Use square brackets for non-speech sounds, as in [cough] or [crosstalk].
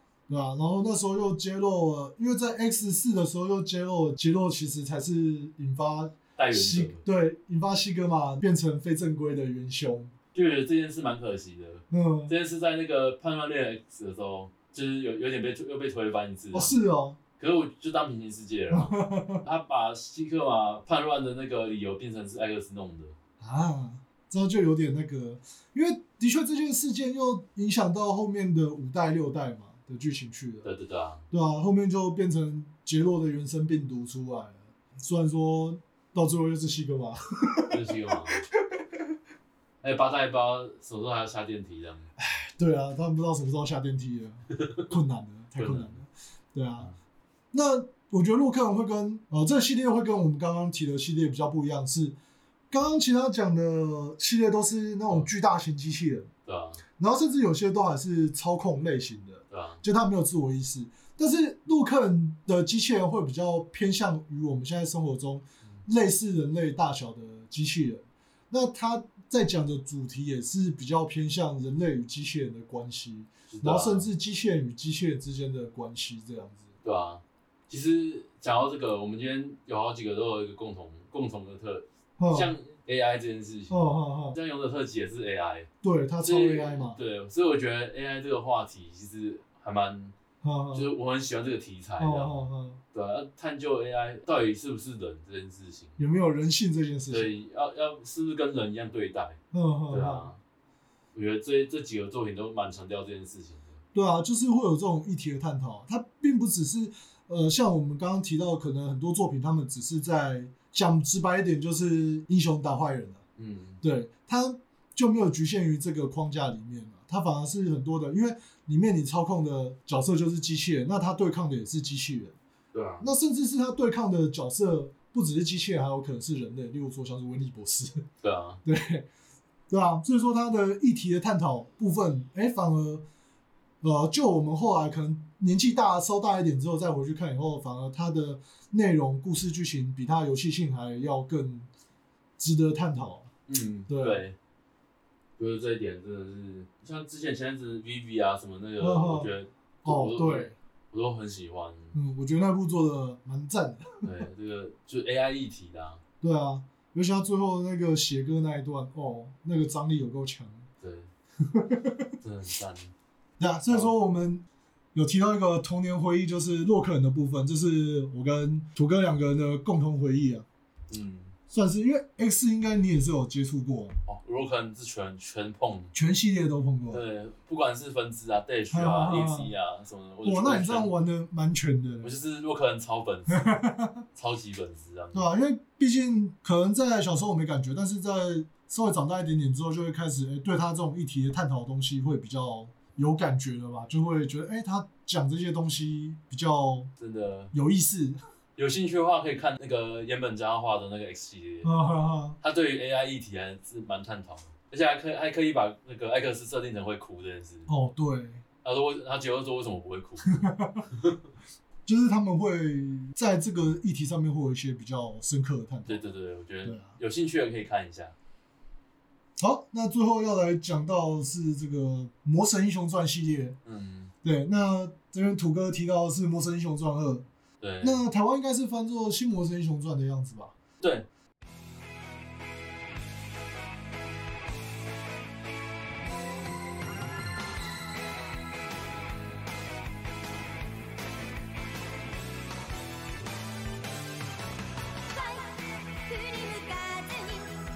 对啊，然后那时候又揭露了，因为在 X 四的时候又揭露了，揭露其实才是引发代原者西，对引发西格玛变成非正规的元凶，就觉得这件事蛮可惜的。嗯这，件事在那个判断恋 X 的时候，就是有有点被推又被推翻一次。哦是哦，可是我就当平行世界了嘛。 [laughs] 他把希克玛叛乱的那个理由变成是艾克斯弄的，啊，这样就有点那个，因为的确这件事件又影响到后面的五代六代嘛的剧情去了，对对对啊，对啊，后面就变成杰洛的原生病毒出来了，虽然说到最后又是西格玛，就是希克玛。哎，八代包什么时候还要下电梯这样？ [laughs] 对啊，他们不知道什么时候下电梯 [laughs] 了，困难了，太困难了，对啊嗯，那我觉得洛克人会跟呃这个系列会跟我们刚刚提的系列比较不一样是。刚刚其他讲的系列都是那种巨大型机器人，对啊，然后甚至有些都还是操控类型的，对啊，就他没有自我意识。但是陆克人的机器人会比较偏向于我们现在生活中嗯类似人类大小的机器人。那他在讲的主题也是比较偏向人类与机器人的关系，是的啊然后甚至机器人与机器人之间的关系这样子。对啊。其实讲到这个，我们今天有好几个都有一个共同共同的特，嗯像 AI 这件事情，哦哦哦，像勇者特辑也是 AI，对他超所以 AI 嘛，对，所以我觉得 AI 这个话题其实还蛮，嗯就是我很喜欢这个题材，嗯这样嗯嗯，对啊，要探究 AI 到底是不是人这件事情，有没有人性这件事所情？以要要是不是跟人一样对待，嗯嗯，对嗯啊，我觉得这这几个作品都蛮强调这件事情的，对啊，就是会有这种议题的探讨。啊它并不只是呃，像我们刚刚提到，可能很多作品他们只是在讲直白一点，就是英雄打坏人了、嗯，对，它就没有局限于这个框架里面了，它反而是很多的，因为里面你操控的角色就是机器人，那它对抗的也是机器人，对啊，那甚至是它对抗的角色不只是机器人，还有可能是人类，例如说像是威利博士。对啊，对，对啊，所以说它的议题的探讨部分，哎、反而，呃，就我们后来可能年纪大稍大一点之后再回去看以后，反而它的内容、故事剧情比它游戏性还要更值得探讨。嗯，对对，就是这一点真的是，像之前前阵子 Vivi 啊什么那个，嗯我觉得哦，对，，我都我都很喜欢，嗯，我觉得那部做的蛮赞的。对，这个就是 AI 议题的啊，对啊，尤其他最后那个写歌那一段，哦，那个张力有够强。 [laughs] 对，真的很赞，对啊，所以说我们有提到一个童年回忆，就是洛克人的部分，这是我跟土哥两个人的共同回忆啊。嗯，算是因为 X 应该你也是有接触过，哦，我可能是全全碰，全系列都碰过。对，不管是分支啊、dash 啊啊、e c 啊什么的，我就哇，那你这样全玩的蛮全的，我就是洛克人超粉 [laughs] 丝，超级粉丝啊！对吧、因为毕竟可能在小时候我没感觉，但是在稍微长大一点点之后，就会开始、诶对他这种议题的探讨的东西会比较有感觉了吧，就会觉得哎、诶他讲这些东西比较真的有意思。有兴趣的话，可以看那个岩本佳画的那个 X 系列，哈哈哈，他对于 AI 议题还是蛮探讨的，而且还可以还可以把那个艾克斯设定成会哭这件事。 [laughs] 哦，对，他说为他结婚说为什么不 [laughs] 会哭？就是他们会在这个议题上面会有一些比较深刻的探讨。对对对，我觉对得啊有兴趣的可以看一下。好，那最后要来讲到是这个《魔神英雄传》系列。嗯，对，那这边土哥提到的是《魔神英雄传二》，对，那台湾应该是翻作《新魔神英雄传》的样子吧？对， 「ファイト振り向かずにファイト歩き出すよ」